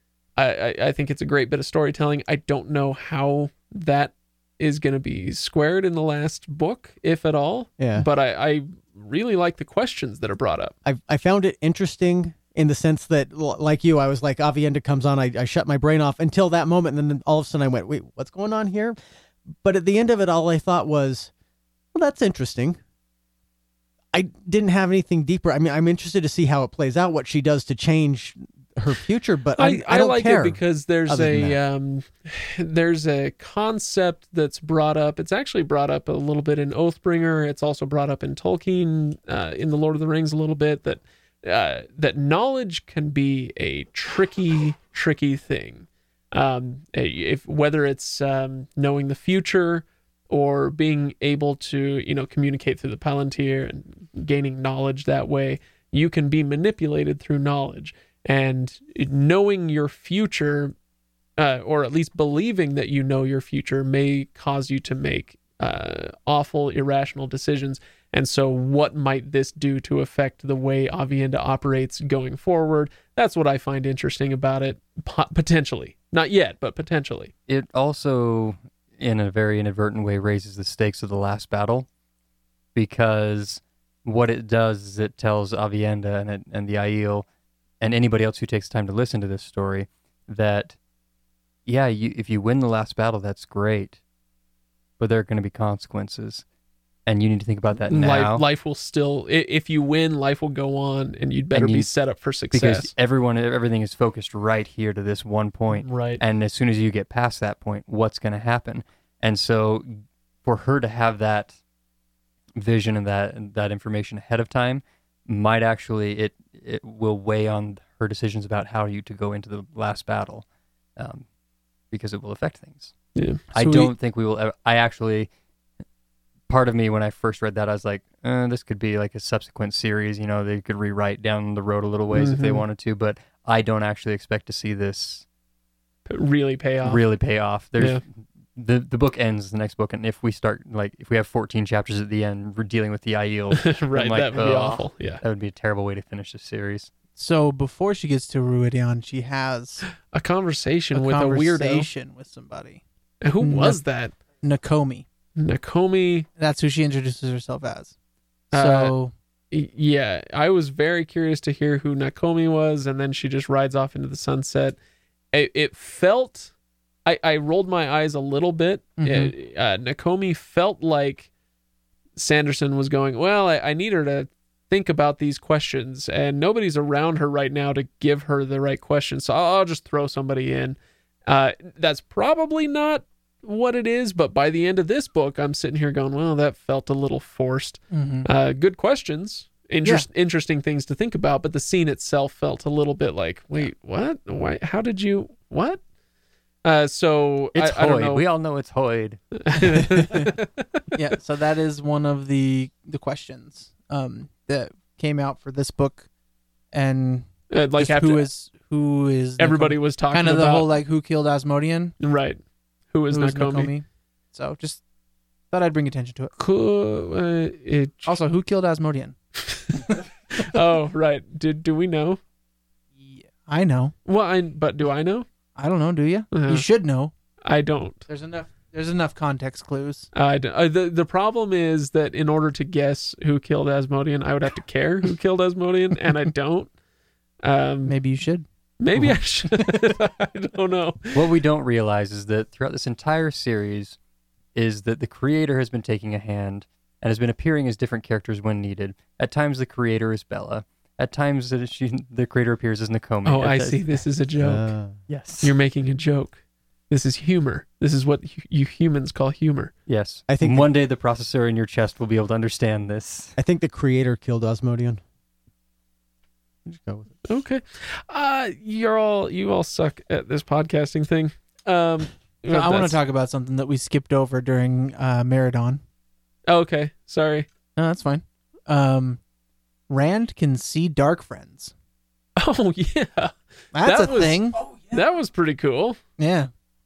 I, I i think it's a great bit of storytelling. I don't know how that is going to be squared in the last book if at all Yeah. but i i really like the questions that are brought up I I found it interesting in the sense that, like you, I was like, Aviendha comes on, I, I shut my brain off until that moment, and then all of a sudden I went, wait, what's going on here? But at the end of it, all I thought was, well, that's interesting. I didn't have anything deeper. I mean, I'm interested to see how it plays out, what she does to change her future, but I, I, don't like care. it because there's a um, there's a concept that's brought up. It's actually brought up a little bit in Oathbringer. It's also brought up in Tolkien, uh, in the Lord of the Rings, a little bit that uh, that knowledge can be a tricky, tricky thing. Um, if whether it's um, knowing the future or being able to you know communicate through the palantir and gaining knowledge that way you can be manipulated through knowledge and knowing your future uh, or at least believing that you know your future may cause you to make uh, awful irrational decisions. And so what might this do to affect the way aviendha operates going forward? That's what i find interesting about it potentially. Not yet but potentially. It also, in a very inadvertent way, raises the stakes of the last battle. Because what it does is it tells Aviendha and, it, and the Aiel and anybody else who takes time to listen to this story that, yeah, you, if you win the last battle, that's great, but there are going to be consequences. And you need to think about that now. life, life will still if you win life will go on and you'd better And be set up for success. because everyone, everything is focused right here to this one point. right and as soon as you get past that point what's going to happen and so for her to have that vision and that and that information ahead of time might actually it it will weigh on her decisions about how you to go into the last battle um, because it will affect things yeah i So we- don't think we will ever, i actually part of me when i first read that i was like uh, this could be like a subsequent series you know they could rewrite down the road a little ways if they Mhm. wanted to but i don't actually expect to see this really pay off really pay off. There's Yeah. The the book ends the next book, and if we start like if we have 14 chapters at the end, we're dealing with the Aiel. right like, that would be awful yeah that would be a terrible way to finish the series. So before she gets to Rhuidean, she has a conversation a with a weirdo conversation with somebody. who No. was that Nakomi. nakomi That's who she introduces herself as. Uh, So Y- yeah i was very curious to hear who nakomi was and then she just rides off into the sunset it, it felt I, I rolled my eyes a little bit. Mhm. Uh, Nakomi felt like Sanderson was going, Well, I, I need her to think about these questions, and nobody's around her right now to give her the right questions. So I'll, I'll just throw somebody in. Uh, that's probably not what it is, but by the end of this book, I'm sitting here going, Well, that felt a little forced. Mhm. Uh, good questions. Interest, Interesting things to think about, but the scene itself felt a little bit like, wait, what? Why? How did you? What? Uh, so It's I, I don't Hoid. know. We all know it's Hoid. yeah, so that is one of the the questions um, that came out for this book, and Uh, like just after who is who is everybody was talking kind of the about whole like who killed Asmodean, right. Who is who is Nakomi? Nakomi. So just thought I'd bring attention to it. Cool, uh, it, Also, who killed Asmodean? oh, right. Did do we know? Yeah, I know. Well, I, but do I know? I don't know. Do you? Uh, You should know. I don't. There's enough. There's enough context clues. I don't. Uh, the the problem is that in order to guess who killed Asmodean, I would have to care who killed Asmodean, and I don't. Um, Maybe you should. maybe I should. I don't know. What we don't realize is that throughout this entire series, is that the creator has been taking a hand and has been appearing as different characters when needed. At times, the creator is Bella. At times, that she, the creator appears as Nakomi. Oh, At I the- see. This is a joke. Uh, Yes. You're making a joke. This is humor. This is what hu- you humans call humor. yes. I think- one day the processor in your chest will be able to understand this. I think the creator killed Asmodean. Just go with it. Okay. Uh you're all you all suck at this podcasting thing. Um So I want that's- to talk about something that we skipped over during uh, Maradon. Oh, okay. Sorry. No, that's fine. Um, Rand can see dark friends. Oh yeah. That's That a was- thing. That was pretty cool. Yeah.